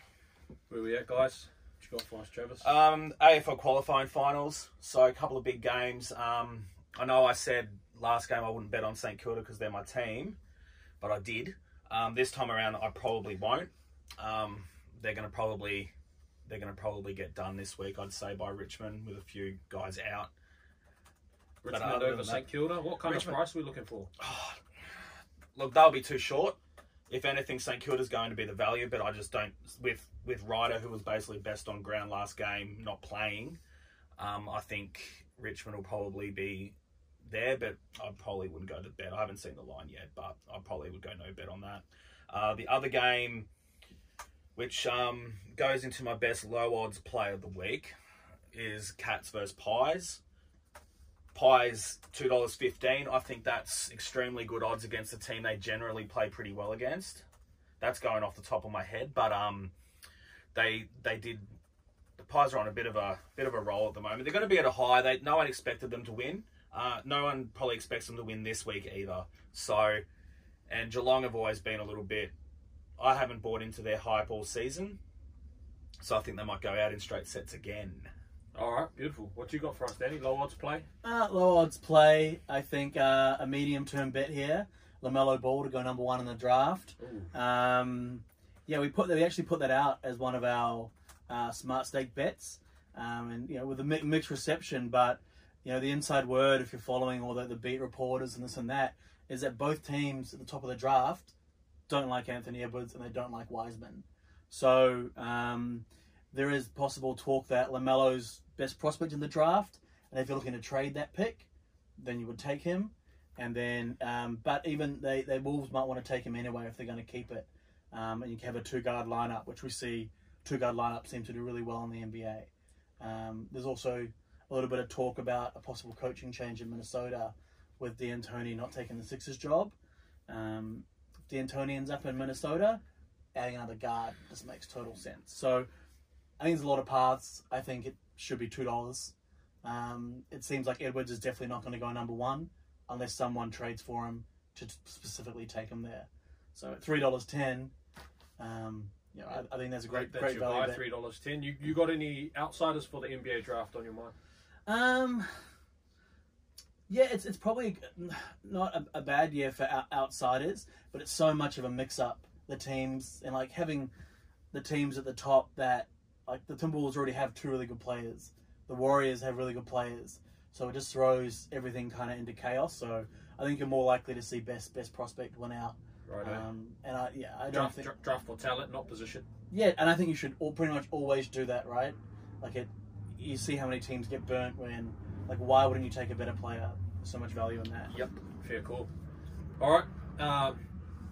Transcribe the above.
Where we at, guys? What you got for us, Travis? Um, AFL qualifying finals. So a couple of big games. Um, I know I said last game I wouldn't bet on St Kilda because they're my team, but I did. Um, this time around I probably won't. Um, they're going to probably they're going to probably get done this week. I'd say by Richmond with a few guys out. Richmond over St Kilda. What kind Richmond- of price are we looking for? Look, they'll be too short. If anything, St Kilda's going to be the value, but I just don't. With with Ryder, who was basically best on ground last game, not playing, um, I think Richmond will probably be there, but I probably wouldn't go to bet. I haven't seen the line yet, but I probably would go no bet on that. Uh, the other game, which um, goes into my best low odds play of the week, is Cats versus Pies. Pies two dollars fifteen. I think that's extremely good odds against a team they generally play pretty well against. That's going off the top of my head, but um, they they did. The Pies are on a bit of a bit of a roll at the moment. They're going to be at a high. They no one expected them to win. Uh, no one probably expects them to win this week either. So, and Geelong have always been a little bit. I haven't bought into their hype all season, so I think they might go out in straight sets again. All right, beautiful. What you got for us, Danny? Low odds play. Uh, low odds play. I think uh, a medium term bet here. Lamelo Ball to go number one in the draft. Um, yeah, we put we actually put that out as one of our uh, smart stake bets, um, and you know with a mi- mixed reception. But you know the inside word, if you're following all the, the beat reporters and this and that, is that both teams at the top of the draft don't like Anthony Edwards and they don't like Wiseman. So um, there is possible talk that Lamelo's best prospect in the draft, and if you're looking to trade that pick, then you would take him. And then, um, but even they, they Wolves might want to take him anyway if they're going to keep it. Um, and you can have a two guard lineup, which we see two guard lineup seem to do really well in the NBA. Um, there's also a little bit of talk about a possible coaching change in Minnesota with D'Antoni not taking the Sixers job. Um, if D'Antoni ends up in Minnesota, adding another guard just makes total sense. So I think there's a lot of paths. I think it should be two dollars. Um, it seems like Edwards is definitely not going to go number one unless someone trades for him to specifically take him there. So at three dollars ten, um, you know, I, I think that's a great, That's great value. buy, three dollars ten. You you got any outsiders for the NBA draft on your mind? Um, yeah, it's it's probably not a, a bad year for out- outsiders, but it's so much of a mix up. The teams and like having the teams at the top that like the Timberwolves already have two really good players. The Warriors have really good players, so it just throws everything kind of into chaos. So I think you're more likely to see best best prospect win out. Right. Um, and I yeah I don't draft, think draft for talent, not position. yeah, and I think you should all pretty much always do that, right? Like it, you see how many teams get burnt when, like, why wouldn't you take a better player? So much value in that. Yep. Fair call. All right. Um,